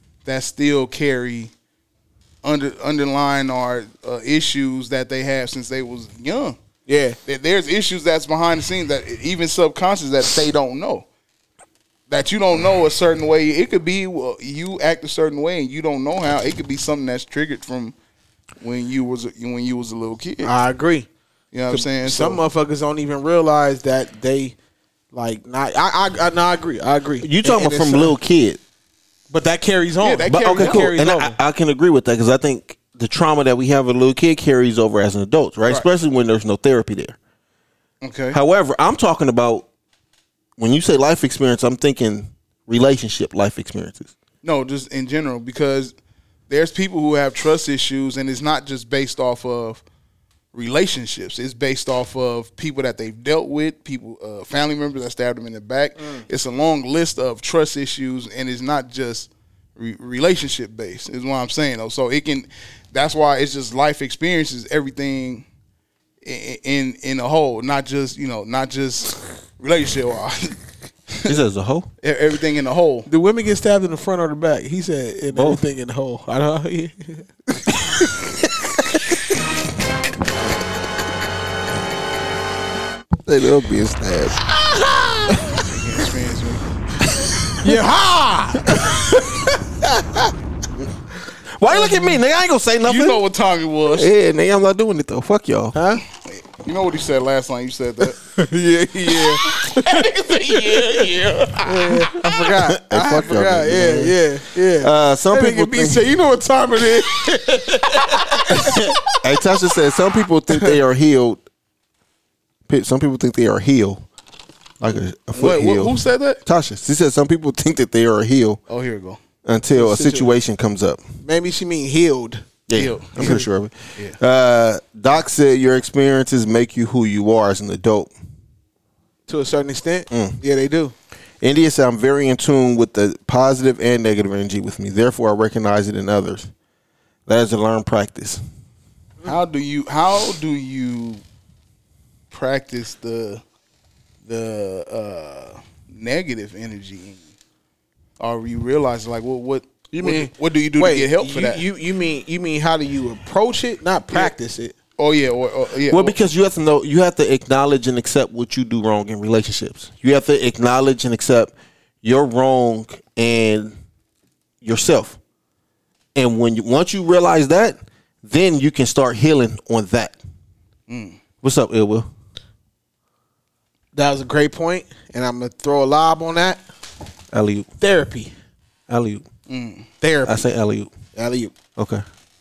that still carry under underlying or uh, issues that they have since they was young. Yeah, There- there's issues that's behind the scenes that even subconscious that they don't know. That you don't know a certain way. It could be well, you act a certain way and you don't know how. It could be something that's triggered from when you was a- when you was a little kid. I agree. You know what I'm saying? Uh, Some So- motherfuckers don't even realize that they like not. I I, I, no, I agree. I agree. You talking And- and about from it's, uh, little kid? but that carries on. But, okay, cool. Carries And over. I, I can agree with that because I think the trauma that we have as a little kid carries over as an adult, right? Right. Especially when there's no therapy there. Okay. However, I'm talking about when you say life experience, I'm thinking relationship life experiences. No, just in general, because there's people who have trust issues, and it's not just based off of relationships. It's based off of people that they've dealt with, people, uh, family members that stabbed them in the back. It's a long list of trust issues, and it's not just re- relationship based. Is what I'm saying. Though, so it can. That's why it's just life experiences, everything in in, in a whole, not just you know, not just relationship. Is as a whole? E- Everything in the hole. Do women get stabbed in the front or the back? He said in everything in the hole. I don't. They love being stabbed. Yeah, ha! Why you look at me, nigga? I ain't gonna say nothing. You know what time it was. Yeah, nigga, I'm not doing it though. Fuck y'all. Huh? You know what he said last time you said that? yeah, yeah. yeah, yeah. I forgot. I fuck y'all forgot. Yeah, niggas, Oh, yeah, yeah. Uh, some That people nigga B think- said, "You know what time it is." Hey, Tasha said some people think they are healed. Pe- Some people think they are healed, like a, a foot What, what, heel. who said that? Tasha. She said some people think that they are healed Oh, here we go. until a Situation. situation comes up. Maybe she mean healed. Yeah, Healed. I'm pretty sure of it. Uh, Doc said your experiences make you who you are as an adult. to a certain extent. Yeah, they do. India said I'm very in tune with the positive and negative energy with me. Therefore, I recognize it in others. That is a learned practice. How do you how do you practice the the uh, negative energy? in you? Or you realize like what what You what- mean what, do you do wait, to get help for you, that? You you mean you mean how do you approach it? Not practice it. oh yeah, or, or yeah. Well, or- because you have to know, you have to acknowledge and accept what you do wrong in relationships. You have to acknowledge and accept your wrong and yourself. And when you once you realize that, then you can start healing on that. Mm. What's up, Ill Will? That was a great point, and I'm gonna throw a lob on that. Alley oop, Therapy, alley oop. therapy, I say alley oop. alley oop. Okay.